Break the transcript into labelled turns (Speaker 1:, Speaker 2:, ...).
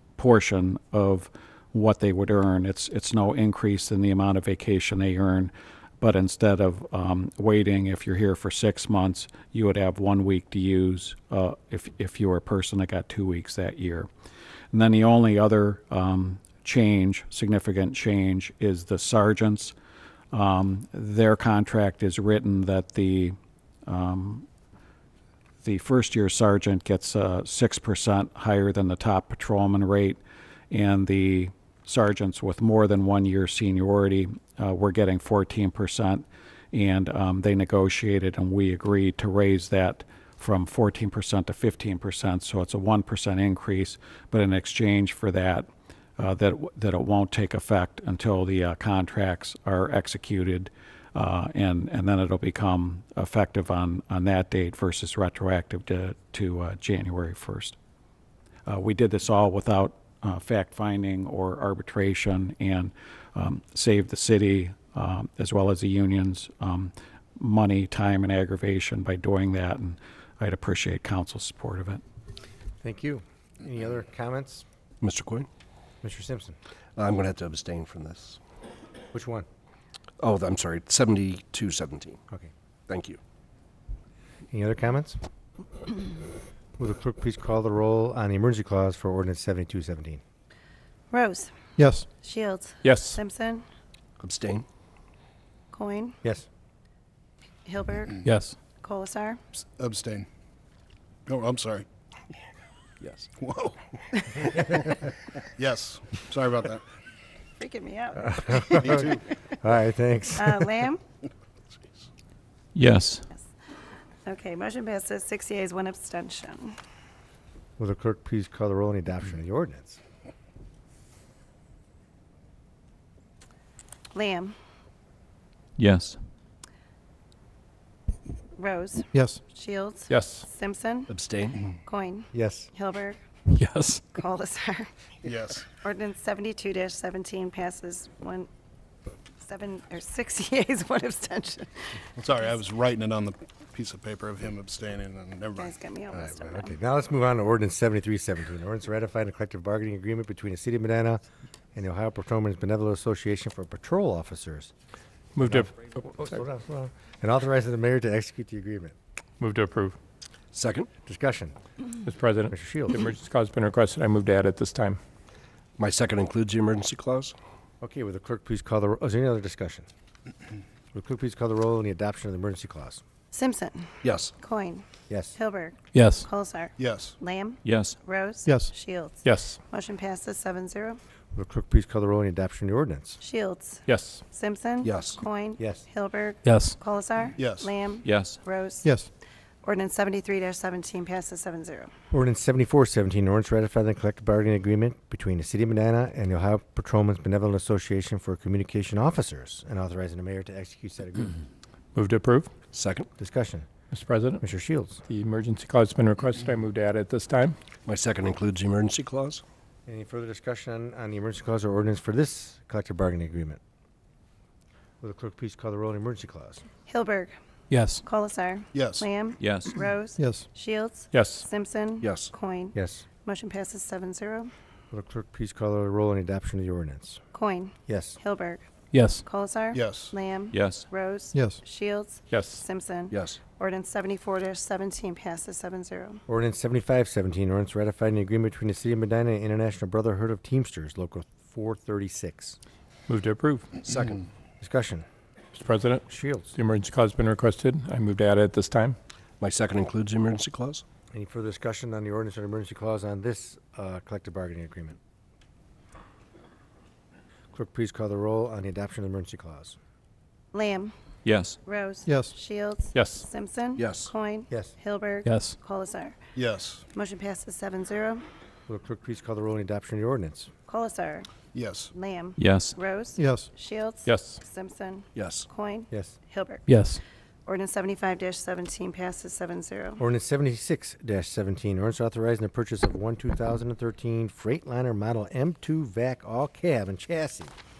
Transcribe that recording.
Speaker 1: portion of what they would earn. It's, it's no increase in the amount of vacation they earn, but instead of um, waiting, if you're here for six months, you would have one week to use uh, if, if you were a person that got two weeks that year. And then the only other um, change, significant change, is the sergeants. Um, Their contract is written that the, um, the first year sergeant gets uh, six percent higher than the top patrolman rate, and the sergeants with more than one year seniority uh, were getting fourteen percent, and um, they negotiated and we agreed to raise that from fourteen percent to fifteen percent. So it's a one percent increase, but in exchange for that, uh, that w- that it won't take effect until the uh, contracts are executed, uh, and and then it'll become effective on on that date versus retroactive to to uh, January first. Uh, we did this all without uh, fact finding or arbitration, and um, saved the city um, as well as the unions um, money, time, and aggravation by doing that. And I'd appreciate council's support of it.
Speaker 2: Thank you. Any other comments?
Speaker 3: Mr. Coyne?
Speaker 2: Mr. Simpson,
Speaker 3: I'm going to have to abstain from this.
Speaker 2: which one?
Speaker 3: Oh, I'm sorry, 7217.
Speaker 2: Okay.
Speaker 3: Thank you.
Speaker 2: Any other comments? Would the clerk please call the roll on the emergency clause for ordinance seventy-two seventeen?
Speaker 4: Rose.
Speaker 5: Yes.
Speaker 4: Shields.
Speaker 6: Yes.
Speaker 4: Simpson.
Speaker 3: Abstain?
Speaker 4: Coin.
Speaker 2: Yes.
Speaker 4: Hilberg.
Speaker 6: Yes.
Speaker 4: Colasar.
Speaker 7: Abstain. Oh, I'm sorry.
Speaker 3: Yes.
Speaker 7: Whoa. yes. Sorry about that.
Speaker 4: Freaking me out.
Speaker 7: Me too.
Speaker 2: All right, thanks.
Speaker 4: Uh, Lamb.
Speaker 6: Yes.
Speaker 4: Okay, motion passes. Six yeas, one abstention.
Speaker 2: Will the clerk please call the roll on the adoption of the ordinance?
Speaker 4: Lamb.
Speaker 6: Yes.
Speaker 4: Rose.
Speaker 5: Yes.
Speaker 4: Shields.
Speaker 6: Yes.
Speaker 4: Simpson.
Speaker 3: Abstain?
Speaker 4: Coin.
Speaker 2: Yes.
Speaker 4: Hilberg.
Speaker 6: Yes.
Speaker 4: Colasar.
Speaker 7: Yes.
Speaker 4: Ordinance seventy-two seventeen passes one, seven, or six yeas, one abstention.
Speaker 7: Sorry, I was writing it on the piece of paper of him abstaining, and never
Speaker 4: Guys
Speaker 7: mind.
Speaker 4: got me all messed up. now.
Speaker 2: Okay, now let's move on to ordinance seventy-three seventeen. Ordinance ratifying a collective bargaining agreement between the city of Medina and the Ohio Patrolmen's Benevolent Association for Patrol Officers.
Speaker 6: Move to,
Speaker 2: Oh, slow down, slow down. And authorizing the mayor to execute the agreement.
Speaker 6: move to approve.
Speaker 3: Second?
Speaker 2: Discussion.
Speaker 6: Mr. President,
Speaker 2: Mr. Shields.
Speaker 6: the emergency clause has been requested. I move to add it this time.
Speaker 3: My second includes the emergency clause?
Speaker 2: Okay, will the clerk please call the, ro- is there any other discussion? Will the clerk please call the roll on the adoption of the emergency clause?
Speaker 4: Simpson.
Speaker 3: Yes.
Speaker 4: Coin.
Speaker 2: Yes.
Speaker 4: Hilberg.
Speaker 6: Yes.
Speaker 4: Colasar.
Speaker 7: Yes.
Speaker 4: Lamb.
Speaker 6: Yes.
Speaker 4: Rose.
Speaker 5: Yes.
Speaker 4: Shields.
Speaker 6: Yes.
Speaker 4: Motion passes seven zero.
Speaker 2: Will the clerk please call the roll on the adoption of the ordinance?
Speaker 4: Shields.
Speaker 6: Yes.
Speaker 4: Simpson.
Speaker 3: Yes.
Speaker 4: Coin.
Speaker 2: Yes.
Speaker 4: Hilberg.
Speaker 6: Yes.
Speaker 4: Colasar.
Speaker 7: Yes.
Speaker 4: Lamb.
Speaker 6: Yes.
Speaker 4: Rose.
Speaker 5: Yes.
Speaker 4: Ordinance seventy-three seventeen passes seven zero.
Speaker 2: Ordinance seventy-four seventeen, ordinance ratifying the collective bargaining agreement between the city of Medina and the Ohio Patrolmen's Benevolent Association for Communication Officers and authorizing the mayor to execute said agreement.
Speaker 6: Move to approve.
Speaker 3: Second?
Speaker 2: Discussion.
Speaker 6: Mr. President,
Speaker 2: Mr. Shields.
Speaker 6: the emergency clause has been requested. I move to add it this time.
Speaker 3: My second includes the emergency clause?
Speaker 2: Any further discussion on, on the emergency clause or ordinance for this collective bargaining agreement? Will the clerk please call the roll on the emergency clause?
Speaker 4: Hilberg.
Speaker 6: Yes.
Speaker 4: Colasar.
Speaker 7: Yes.
Speaker 4: Lamb.
Speaker 6: Yes.
Speaker 4: Rose.
Speaker 5: Yes.
Speaker 4: Shields.
Speaker 6: Yes.
Speaker 4: Simpson.
Speaker 3: Yes.
Speaker 4: Coin.
Speaker 2: Yes.
Speaker 4: Motion passes seven zero.
Speaker 2: Will the clerk please call the roll on the adoption of the ordinance?
Speaker 4: Coin.
Speaker 2: Yes.
Speaker 4: Hilberg.
Speaker 6: Yes.
Speaker 4: Colasar.
Speaker 7: Yes.
Speaker 4: Lamb.
Speaker 6: Yes.
Speaker 4: Rose.
Speaker 5: Yes.
Speaker 4: Shields.
Speaker 6: Yes.
Speaker 4: Simpson.
Speaker 3: Yes.
Speaker 4: Ordinance seventy-four seventeen passes seven zero.
Speaker 2: Ordinance seventy-five seventeen, ordinance ratifying the agreement between the City of Medina and International Brotherhood of Teamsters, Local four thirty-six.
Speaker 6: Move to approve.
Speaker 3: Second?
Speaker 2: Discussion.
Speaker 6: Mr. President,
Speaker 2: Shields.
Speaker 6: the emergency clause has been requested. I move to add it this time.
Speaker 3: My second includes the emergency clause?
Speaker 2: Any further discussion on the ordinance and emergency clause on this uh, collective bargaining agreement? Clerk, please call the roll on the adoption of the emergency clause.
Speaker 4: Lamb.
Speaker 6: Yes.
Speaker 4: Rose.
Speaker 5: Yes.
Speaker 4: Shields.
Speaker 6: Yes.
Speaker 4: Simpson.
Speaker 3: Yes.
Speaker 4: Coin.
Speaker 2: Yes.
Speaker 4: Hilberg.
Speaker 6: Yes.
Speaker 4: Colasar.
Speaker 7: Yes.
Speaker 4: Motion passes seven zero.
Speaker 2: Will the clerk please call the roll on the adoption of the ordinance?
Speaker 4: Colasar.
Speaker 7: Yes.
Speaker 4: Lamb.
Speaker 6: Yes.
Speaker 4: Rose.
Speaker 5: Yes.
Speaker 4: Shields.
Speaker 6: Yes.
Speaker 4: Simpson.
Speaker 3: Yes.
Speaker 4: Coin.
Speaker 2: Yes.
Speaker 4: Hilberg.
Speaker 6: Yes.
Speaker 4: Ordinance seventy-five seventeen passes seven zero.
Speaker 2: Ordinance seventy-six seventeen, ordinance authorizing the purchase of one two thousand and thirteen Freightliner Model M two VAC all cab and chassis